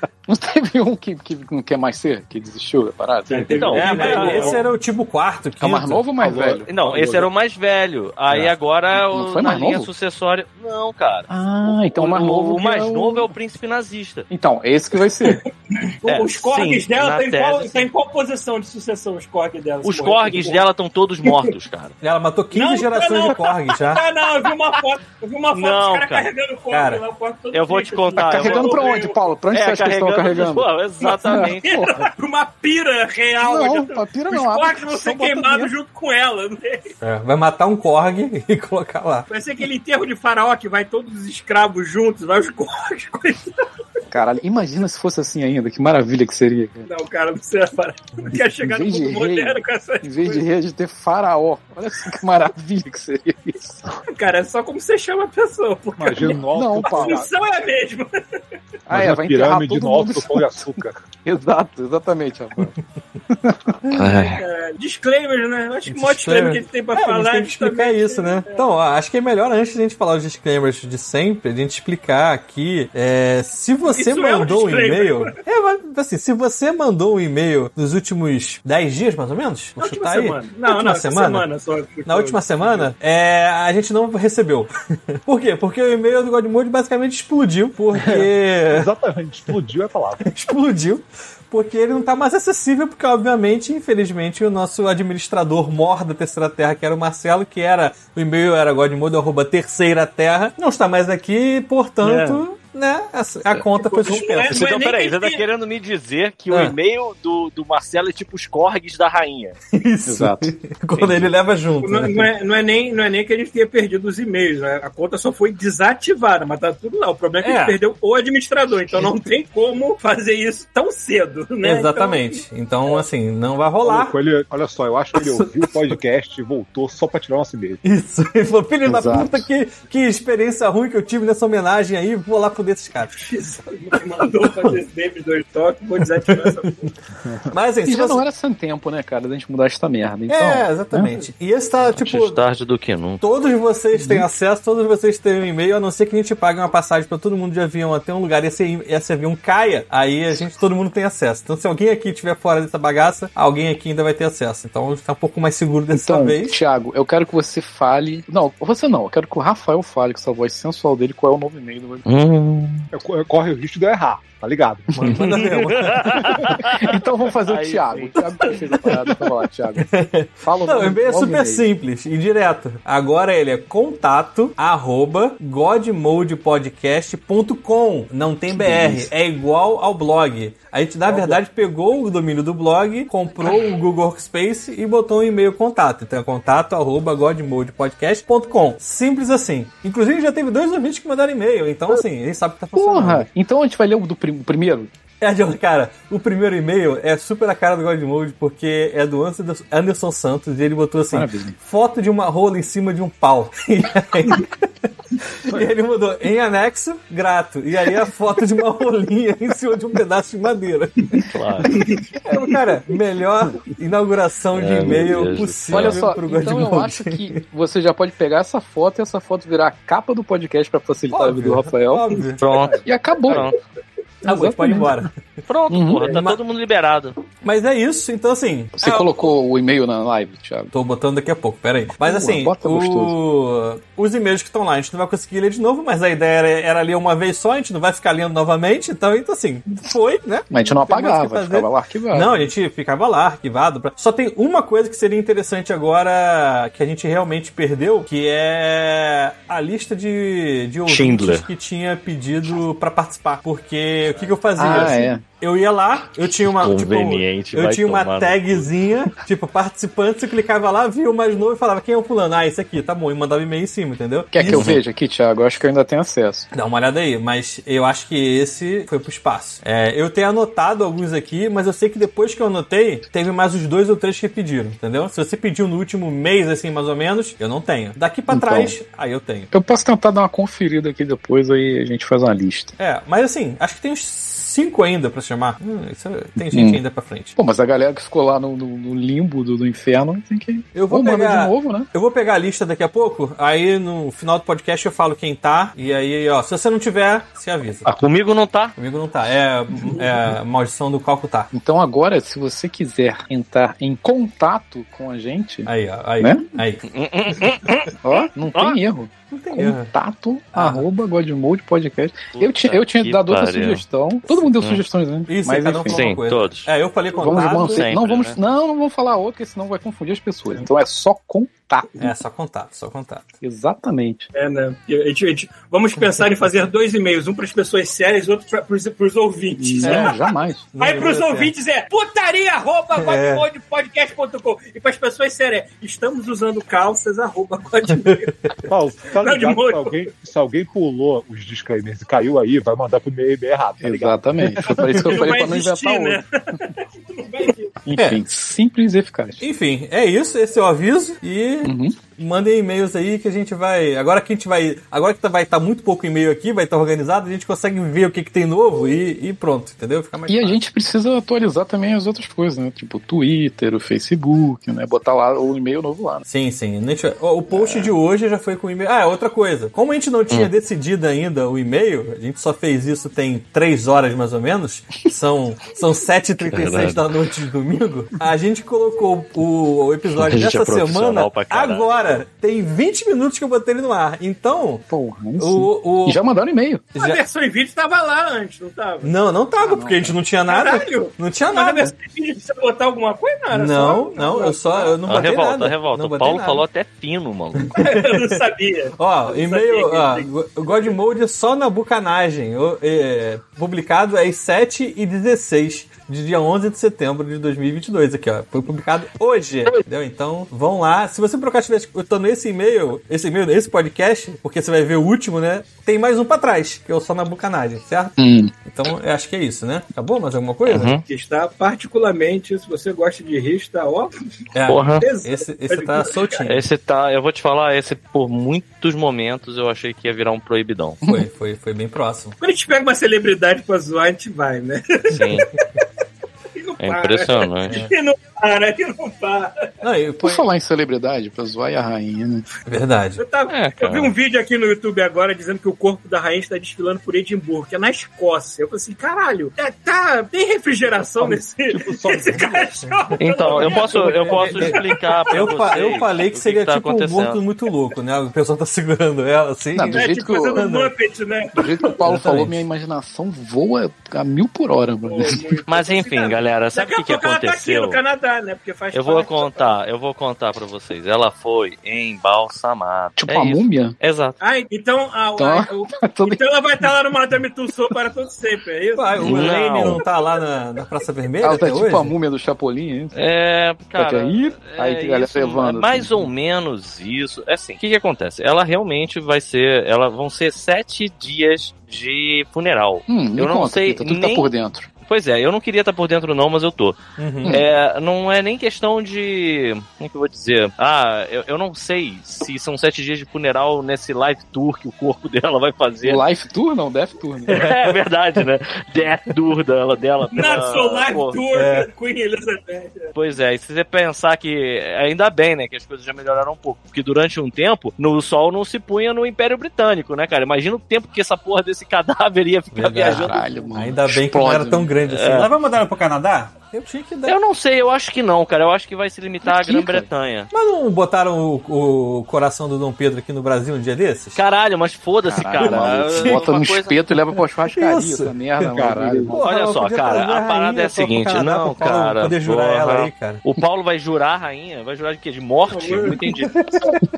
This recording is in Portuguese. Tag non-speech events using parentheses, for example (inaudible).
não teve um que, que não quer mais ser, que desistiu da parada? já teve- Então, é, mas- mas- (laughs) É, esse era o tipo quarto. Quinto. É o mais novo ou mais velho? Não, esse era um o mais velho. Aí É. agora, Não o- foi na mais linha novo? sucessória... Não, cara. Ah, então o mais O- novo. o que mais é novo é o príncipe nazista. Então, é esse que vai ser. É, os corgis sim, dela na tem qual, tese, tem qual posição de sucessão os corgis dela? Os Pô, corgis tudo dela estão todos mortos, cara. Ela matou 15 Não, gerações não. de Korg bom. já. Ah, não, eu vi uma foto, eu vi uma foto Não, dos caras cara. carregando o corgi Cara, lá, o corgi todo eu vou te triste, assim. contar, eu Tá Carregando pra onde, Paulo? Pra onde você acha que eles estão carregando? É, Pô, (laughs) exatamente. (laughs) Pra uma pira real. né? Não, tá onde- papira os não abre. corgis que vão ser só bota queimados dentro. junto com ela. né? É, vai matar um Korg (laughs) e colocar lá. Vai ser aquele enterro de faraó que vai todos os escravos juntos, vai (laughs) os corgis. Caralho, imagina se fosse assim ainda, que maravilha que seria. cara. Não, cara, você é faraó. Não quer chegar no Em vez mundo de rei, moderno com essa Em vez de rei, a gente ter faraó. Olha só que maravilha que seria isso. Cara, é só como você chama a pessoa. Porque Imagina o Não, Alto. a Paulo. função é a mesma. Ah, é, vai enterrar pirâmide todo no alto (laughs) mundo. do pão de açúcar. (laughs) Exato, exatamente, rapaz. É, disclaimer, né? Acho que o maior Disclaimer. disclaimer que a gente tem pra É, a falar gente tem que explicar justamente- isso, né? Então, ó, acho que é melhor antes de a gente falar os disclaimers de sempre, a gente explicar aqui. é, se você Isso é um mandou um disclaimer. e-mail. É, mas assim, se você mandou um e-mail nos últimos 10 dias, mais ou menos? Vou Na última chutar aí. semana. Na Não, última não, essa semana. semana só. Na última semana, é, a gente não recebeu. (laughs) Por quê? Porque o e-mail do Godmode basicamente explodiu, (laughs) porque. Exatamente, explodiu é a palavra. (laughs) explodiu. Porque ele não tá mais acessível, porque, obviamente, infelizmente, o nosso administrador mor da Terceira Terra, que era o Marcelo, que era. O e-mail era godmode.terceira terra, não está mais aqui, portanto. É. né? A, a conta foi suspensa. Não é Então, nem peraí, quem você tá tem- querendo me dizer que Ah. o e-mail do, do Marcelo é tipo os corgis da rainha. Isso. Exato. (laughs) Quando ele leva junto. Não, né? não é, não é nem, não é nem que a gente tenha perdido os e-mails, né? a conta só foi desativada, mas tá tudo lá. O problema é que a É. gente perdeu o administrador, então não tem como fazer isso tão cedo, né? (laughs) Exatamente. Então, assim, não vai rolar. Maluco, ele- olha só, eu acho que ele ouviu o podcast e voltou só pra tirar nosso e-mail. Isso. (laughs) Ele falou, filho da Exato. puta, que, que experiência ruim que eu tive nessa homenagem aí, vou lá fuder esses caras. Então, me mandou fazer esses memes dois toques, vou desativar essa (laughs) porra. Mas, assim, E se já você... não era sem tempo, né, cara, da gente mudar esta merda. Então, É, exatamente. E esse tá, tipo, Mais tarde do que nunca. todos vocês têm acesso, todos vocês têm um e-mail, a não ser que a gente pague uma passagem pra todo mundo de avião até um lugar e esse, e- esse avião caia, aí a gente, todo mundo tem acesso. Então, se alguém aqui estiver fora dessa bagaça, alguém aqui ainda vai ter acesso. Então, a gente tá um pouco mais seguro dessa Então, vez. Thiago, eu quero que você fale. Não, você não, eu quero que o Rafael fale com essa voz sensual dele qual é o novo e-mail do Hum. Eu É co- eu Corre o risco de eu errar, tá ligado? Manda mesmo. Então vamos fazer Aí, o Thiago. sim. O Thiago que fez a parada. Então vai lá, (laughs) Thiago. Fala o Não, nome o e-mail é do novo super simples e direto. Agora ele é contato arroba godmodepodcast.com. Não tem BR, é igual ao blog. A gente, na verdade, pegou o domínio do blog, comprou o Google Workspace e botou um e-mail contato. Então é contato arroba godmodepodcast.com. Simples assim. Inclusive já teve dois ouvintes que mandaram e-mail, então assim, ele sabe o que tá funcionando. Porra! Então a gente vai ler o do prim- o primeiro? É, John, cara, o primeiro e-mail é super a cara do God Mode, porque é do Anderson- Anderson Santos e ele botou assim: Maravilha. foto de uma rola em cima de um pau. (laughs) E aí, e ele mudou em anexo, grato. E aí a foto de uma rolinha em cima de um pedaço de madeira. Claro. Então, cara, melhor inauguração de É, meu e-mail Deus do possível Olha céu. só, pro God então eu Mode. (laughs) acho que você já pode pegar essa foto e essa foto virar a capa do podcast pra facilitar a vida do Rafael. Óbvio. (laughs) Pronto, E acabou. pronto. Acabou, pode ir embora. Pronto, Uhum. porra. Tá Mas- todo mundo liberado. Mas é isso, então assim. Você é- colocou o e-mail na live, Thiago? Tô botando daqui a pouco, peraí. Mas Boa, assim, bota o- gostoso. os e-mails que estão lá, a gente não vai conseguir ler de novo, mas a ideia era, era ler uma vez só, a gente não vai ficar lendo novamente, então, então assim, foi, né? Mas a gente não Tem mais o que apagava, fazer. ficava lá arquivado. Não, a gente ficava lá, arquivado. pra- Só tem uma coisa que seria interessante agora, que a gente realmente perdeu, que é a lista de, de ouvintes Schindler. que tinha pedido pra participar. Porque o que, que eu fazia? Ah, assim? é. Eu ia lá, eu tinha uma. tipo, Conveniente, eu vai tinha uma tomar no tagzinha, tipo, participante, você clicava lá, via o mais novo e falava quem é o fulano. Ah, esse aqui, tá bom, e mandava e-mail em cima, entendeu? Quer que eu Isso- veja aqui, Thiago? Eu acho que eu ainda tenho acesso. Dá uma olhada aí, mas eu acho que esse foi pro espaço. É, eu tenho anotado alguns aqui, mas eu sei que depois que eu anotei, teve mais uns dois ou três que pediram, entendeu? Se você pediu no último mês, assim, mais ou menos, eu não tenho. Daqui pra Então. trás, aí eu tenho. Eu posso tentar dar uma conferida aqui depois, aí a gente faz uma lista. É, mas assim, acho que tem uns cinco ainda pra chamar. Hum, isso- tem gente Hum. ainda pra frente. Pô, mas a galera que ficou lá no, no- no limbo do, do inferno tem que. Eu vou Ou manda pegar- de novo, né? Eu vou pegar a lista daqui a pouco, aí no final do podcast eu falo quem tá, e aí, ó, se você não tiver, se avisa. Ah, comigo não tá? Comigo não tá. É, é maldição do Calcutá. Então agora, se você quiser entrar em contato com a gente, Aí, ó, aí, Né? aí. ó, não Ó. tem erro. Não tem é. erro. Contato Ah. arroba Godmode Podcast. Eu, Puta ti- eu tinha que dado outra pariu. sugestão. Todo mundo deu Hum. sugestões, né? Isso, mas cada um enfim. falou uma Sim, coisa. todos. É, eu falei Vamos contato. manter. sempre, não, vamos, né? não, não vamos falar outro, porque senão vai confundir as pessoas. Então é só contato. É, só contato, só contato. Exatamente. É, né? E a gente- a gente- vamos pensar em fazer dois e-mails, um para as pessoas sérias e outro para os ouvintes. né? (laughs) Não, jamais. Aí pros ouvintes é putaria arroba É. godmodepodcast.com. e para as pessoas sérias, estamos usando calças arroba godmode. Paulo, tá Não, de ligado? Se molho. alguém, se alguém pulou os disclaimers e caiu aí, vai mandar pro meu e-mail errado, tá ligado? Exatamente. Foi para isso que Então, eu Não falei vai para não existir, inventar né? outro. Não vai existir. né? É. Enfim, simples e eficaz. Enfim, é isso, esse é o aviso e Uhum. mandem e-mails aí que a gente vai, agora que a gente vai, agora que tá- vai estar muito pouco e-mail aqui, vai estar organizado, a gente consegue ver o que, que tem novo e, e pronto, entendeu? Fica mais E a fácil. gente precisa atualizar também as outras coisas, né? Tipo o Twitter, o Facebook, né? Botar lá o e-mail novo lá. Né? Sim, sim. A gente- ó, O post de hoje já foi com e-mail. Ah, outra coisa. Como a gente não Hum. tinha decidido ainda o e-mail, a gente só fez isso tem três horas mais ou menos. São, são É 7h36 da noite de domingo. A gente colocou o, o episódio A gente é dessa profissional semana pra caralho. agora. agora. Tem 20 minutos que eu botei ele no ar. Então, Porra, aí sim. o. o E (laughs) já mandaram e-mail. A já- versão em vídeo tava lá antes, não tava? Não, Ah, não tava, porque a gente não tinha nada. Caralho! Não tinha Mas a nada. versão em vídeo precisa botar alguma coisa? Não, era Não, só- um não, eu só. Eu não Ó, botei Ah, revolta, nada. revolta. Não O botei Paulo nada. falou até fino, mano. (laughs) eu não sabia. Ó, e-mail, ó, Sabia que o God Mode é só na bucanagem. O- é, publicado às 7 e 16 de dia 11 de setembro de 2022 aqui, ó. Foi publicado hoje, entendeu? Então, vão lá. Se você procurar estiver escutando esse e-mail, esse e-mail, esse podcast, porque você vai ver o último, né? Tem mais um pra trás, que é o só na bucanagem, certo? Então, eu acho que é isso, né? Acabou mais alguma coisa? Uhum. Que está particularmente, se você gosta de rir, está ó. É, Porra. Esse, esse tá soltinho. Esse tá, eu vou te falar, esse por muitos momentos eu achei que ia virar um proibidão. Foi, foi, foi bem próximo. Quando a gente pega uma celebridade pra zoar, a gente vai, né? Sim, E não é para. impressionante. E não para, e não para. Não, e Por foi... falar em celebridade, pra zoar e a rainha, né? Verdade. Eu, tava- É, eu cara. vi um vídeo aqui no YouTube agora dizendo que o corpo da rainha está desfilando por Edimburgo, que é na Escócia. Eu falei assim, caralho, é, tá, tem refrigeração nesse, Tipo, nesse caixão? Então, eu posso, eu posso explicar pra Eu, vocês fa- eu falei que o seria tá tipo um morto muito louco, né? O pessoal tá (laughs) segurando ela assim. Não, do É jeito tipo que eu- fazendo um Muppet, né? Do jeito que o Paulo Exatamente. falou, minha imaginação voa a mil por hora, mano. Mas enfim, galera, sabe Daqui o que, a que pouco ela tá aqui aconteceu? no Canadá, né? Porque faz Eu vou parte. contar, eu vou contar pra vocês. Ela foi embalsamada. (laughs) Tipo é uma isso. múmia. Exato. Ah, então, a- Tá. a- o- (laughs) Tô então ela vai estar lá no Madame Tussauds para todo sempre, é isso? Pai, tipo, "Ah, o Não. Elaine não tá lá na, na Praça Vermelha Ela até tá tipo É, hoje? a múmia do Chapolin, hein? É, Só que cara. aí, aí tem galera isso, levando. é mais assim. ou menos isso. É assim, o que, que acontece? Ela realmente vai ser. Ela vão ser sete dias de funeral. Hum, me Eu não conta, sei Pita, tu que tá nem- por dentro. Pois é, eu não queria estar por dentro, não, mas eu tô. Uhum. É, não é nem questão de. Como é que eu vou dizer? Ah, eu, eu não sei se são sete dias de funeral nesse live tour que o corpo (laughs) dela vai fazer. Life Tour, não, Death Tour. (laughs) Né? É verdade, né? Death tour dela. dela Na pela- Soul Live Ah, pô, Tour, é. Queen Elizabeth. Pois é, e se você pensar que. Ainda bem, né? Que as coisas já melhoraram um pouco. Porque durante um tempo, no sol não se punha no Império Britânico, né, cara? Imagina o tempo que essa porra desse (laughs) cadáver ia ficar Verdade. viajando. Tá Caralho, mano. Ainda bem que Explode, não era tão mano. grande assim. É. Ela vai mandar ela pro Canadá? Eu tinha que dar. Eu não sei, eu acho que não, cara. Eu acho que vai se limitar à Aqui, cara. Grã-Bretanha. Mas não botaram o, o coração do Dom Pedro aqui no Brasil um dia desses? Caralho, mas foda-se, Caralho, cara. maluco. Uma Bota no coisa- espeto e leva pra churrascaria Isso. essa merda, mano. Caralho. Pô, Olha ela só, podia cara, trazer a parada rainha é a só pro seguinte, Canadá não, pro Paulo cara, Poder jurar porra. ela aí, cara. O Paulo vai jurar a rainha? Vai jurar de quê? De morte? Não entendi.